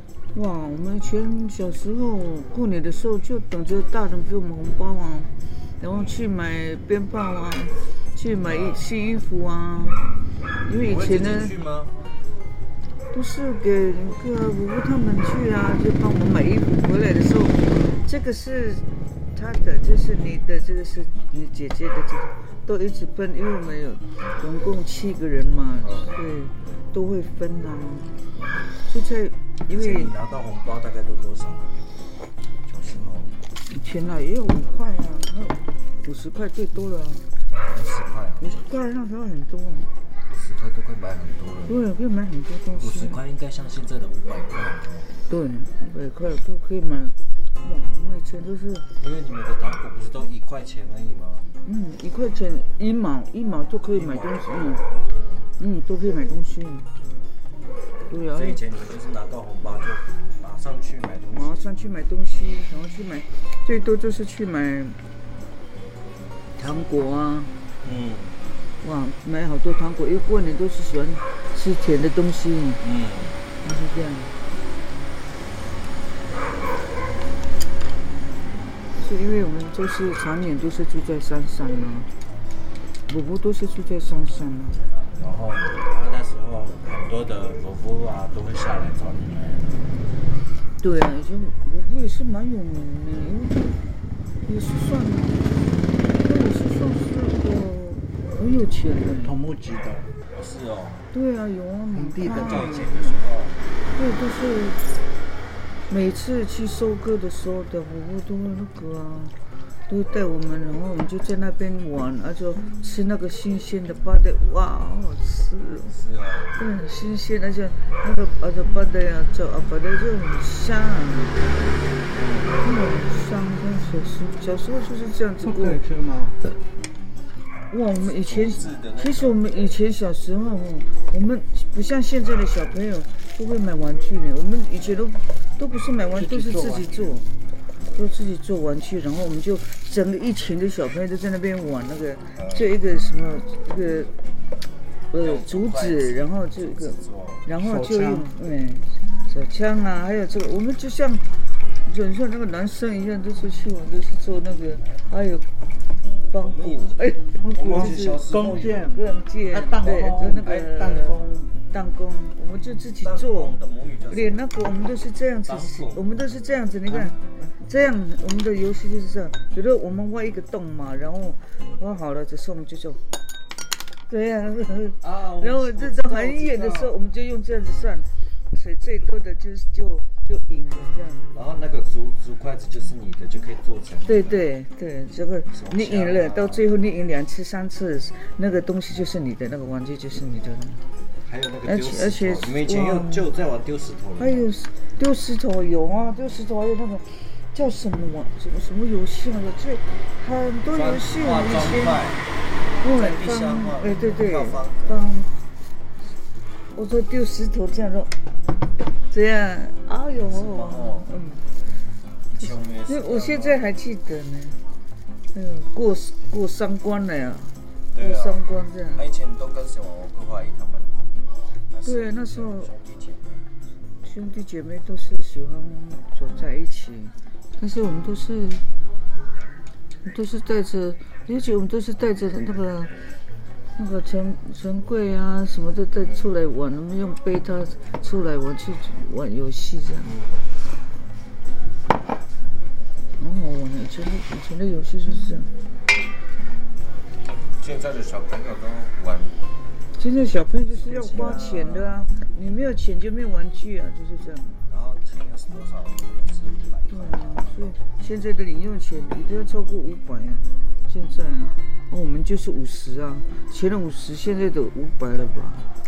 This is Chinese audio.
哇，我们以前小时候过年的时候就等着大人给我们红包啊，然后去买鞭炮啊，去买一新衣服啊，因为以你会自前呢。己去吗？不是给那个姑姑他们去啊，就帮我们买衣服回来的时候，这个是他的，这是你的，这个是你姐姐的，这个都一直分，因为我们有总共七个人嘛，啊所以都会分啊。就在因所以为你拿到红包大概都多少？小时候以前啊也有五块啊，还有五十块最多了啊，十块啊，五十块那时候很多，十块都快买很多了。对，可以买很多东五西十，块应该像现在的五百块，对，五百块都可以买。哇，我们以前都是。因为你们的糖果不是都一块钱而已吗？嗯，一块钱一毛一毛就可以买东西，嗯，嗯，都可以买东西。对啊所，以以前你们就是拿到红包就马上去买东西马。上去买东西，然后去买，最多就是去买糖果啊，嗯哇，买好多糖果，因为过年都是喜欢吃甜的东西，嗯，就是这样。是因为我们就是常年都是住在山上嘛，我婆都是住在山上嘛，然后他那时候很多的伯父啊都会下来找你们。对啊，以前我婆也是蛮有名的，因为也是算，那也是算是个很有钱的。土木局的，不是哦，对啊，有啊，本地的蛮大在以前的时候，对，就是每次去收割的时候的婆婆都会那个啊，都会带我们，然后我们就在那边玩，而且吃那个新鲜的巴的，哇，好好吃哦，是哦，对，很新鲜，而且那个呃而且巴的呀，叫啊巴的就很香，就很香，跟小时小时候就是这样子不过可。以吃吗？哇，我们以前自制的那其实我们以前小时候哦，我们不像现在的小朋友都会买玩具呢。我们以前都都不是买玩具，都自己是做自己做，都自己做玩具。然后我们就整个一群的小朋友都在那边玩那个，就一个什么一个呃竹子，然后就一个，然后就用嗯手枪啊，还有这个，我们就像就很像那个男生一样，都是去玩，都是做那个，还有帮鼓，哎。我们小时候弓箭、论剑，啊弹弓对，就那哎个弹弓，弹弓，我们就自己做做，的母语就是连那个我们都是这样子弹弓，我们都是这样子，你看，这样我们的游戏就是这样，比如我们挖一个洞嘛，然后挖好了，这时候我们就就，对呀、啊，然后这种很远的时候，我们就用这样子算，所以最多的就是就就赢了这样。然后那个竹竹筷子就是你的，就可以做成。对对对，这个你赢了，啊到最后你赢两次、三次，那个东西就是你的，那个玩具就是你的了。还有那个丢石头，而且而且你们以前哇又就有在玩丢石头了吗。还有丢石头有啊，丢石头还有那个叫什么玩什么什么游戏啊？有这很多游戏，我化们以妆块，在前我地下化哎对对跳方格，帮我说丢石头这样弄，这样，哎呦吗哦，嗯，以前我们也是这那样我现在还记得呢，哎呦，过过三关了呀，对过啊三关这样。他以前都跟什么王克华一他们？对那时候兄弟姐妹。兄弟姐妹都是喜欢走在一起，但是我们都是都是带着，尤其我们都是带着那个那个钱钱柜啊什么的带出来玩，我们用背它出来玩去玩游戏这样。很好玩哦的，以前的以前的游戏就是这样。现在的小朋友都玩，现在小朋友就是要花钱的啊，你没有钱就没有玩具啊，就是这样。然后听的是多少？可能是一百对块。啊，所以现在的零用钱也都要超过五百啊。现在啊，哦，我们就是五十啊，前了五十，现在的五百了吧？